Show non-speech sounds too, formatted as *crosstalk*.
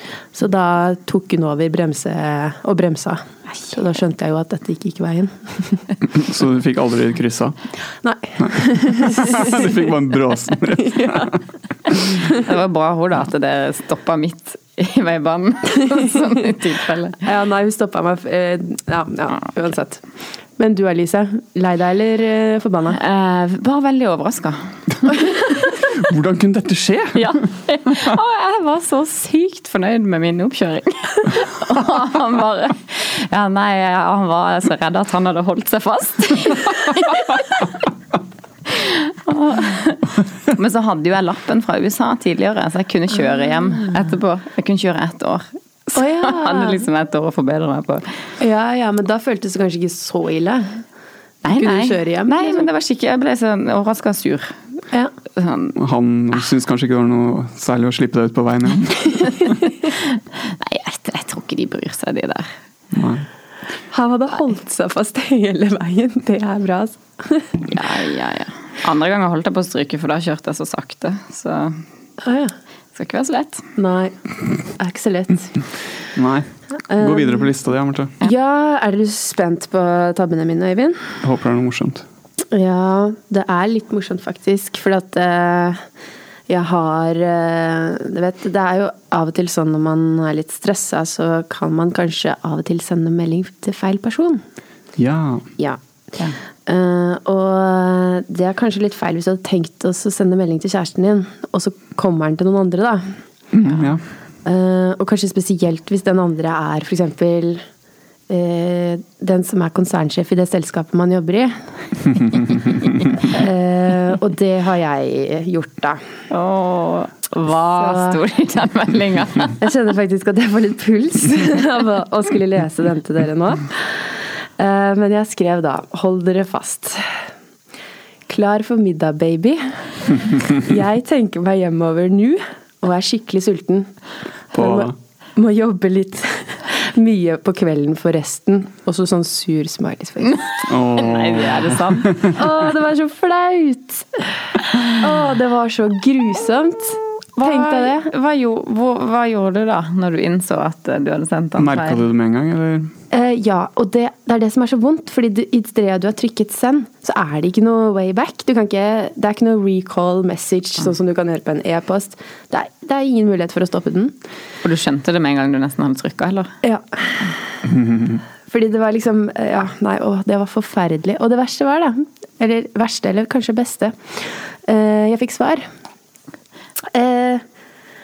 Så da tok hun over bremse og bremsa. Så da skjønte jeg jo at dette gikk ikke veien. Så du fikk aldri kryssa? Nei. *laughs* Du fikk bare en bråsen *laughs* rett. Det var bra hun da, at dere stoppa midt i veibanen. *laughs* sånn i tilfelle. Ja, nei, hun stoppa meg. eh, Ja, ja, uansett. Men du Alice, lei deg eller eh, forbanna? Eh, bare veldig overraska. Hvordan kunne dette skje? *laughs* Ja. Og jeg var så sykt fornøyd med min oppkjøring. *laughs* Og han bare Ja, nei, han var så redd at han hadde holdt seg fast. *laughs* Men så hadde jo jeg lappen fra USA tidligere, så jeg kunne kjøre hjem etterpå. Jeg kunne kjøre ett år. Så Å, ja. jeg hadde liksom ett år å forbedre meg på. Ja, ja, men da føltes det kanskje ikke så ille. Nei, Kunne du nei. kjøre hjem, liksom? Nei, men det var skikkelig Jeg ble sånn overraska sur. Ja. Sånn, Han syns kanskje ikke det var noe særlig å slippe deg ut på veien igjen. nei, jeg, jeg tror ikke de bryr seg, de der. Nei. Han hadde holdt seg fast *laughs* hele veien. Det er bra, altså. Ja, ja, ja. Andre ganger holdt jeg på å stryke, for da kjørte jeg så sakte. Så det Å, ja. skal ikke være så lett. Nei, det er ikke så lett. *laughs* Nei. Um, Gå videre på lista di, Marte. Ja, er du spent på tabbene mine, Øyvind? Jeg Håper det er noe morsomt. Ja, det er litt morsomt faktisk, for at eh, jeg har eh, Du vet, det er jo av og til sånn når man er litt stressa, så kan man kanskje av og til sende melding til feil person. Ja. Ja. Eh, og det er kanskje litt feil hvis du hadde tenkt å sende melding til kjæresten din, og så kommer den til noen andre, da. Mm, ja. Eh, og kanskje spesielt hvis den andre er f.eks. Uh, den som er konsernsjef i det selskapet man jobber i. *laughs* Eh, og det har jeg gjort, da. Åh, hva Så- sto det i den meldinga? *laughs* *laughs* Jeg kjenner faktisk at jeg får litt puls av å- å skulle lese den til dere nå. Eh, Men jeg skrev da 'Hold dere fast'. Klar for middag, baby. Jeg tenker meg hjemover nå og er skikkelig sulten. På- Men må, må jobbe litt *laughs* mye på kvelden forresten. Og så sånn sur smiley-face. Åh. Nei, er det sant? Å, det var så flaut! Å, det var så grusomt. Tenk deg det. Hva, gjo- hvor- hva gjorde du da, når du innså at eh, du hadde sendt han Merka du det med en gang, *laughs* eller? Eh, ja, og det, det er det som er så vondt. Fordi du, i det du har trykket 'send', så er det ikke noe way back. Du kan ikke, det er ikke noe recall message, sånn som du kan gjøre på en e-post. Det, er- det er ingen mulighet for å stoppe den. Og du skjønte det med en gang du nesten hadde trykka, eller? Ja. *laughs* Fordi det var liksom eh, Ja, nei, å, det var forferdelig. Og det verste var, da Eller verste, eller kanskje beste. eh, jeg fikk svar. Eh,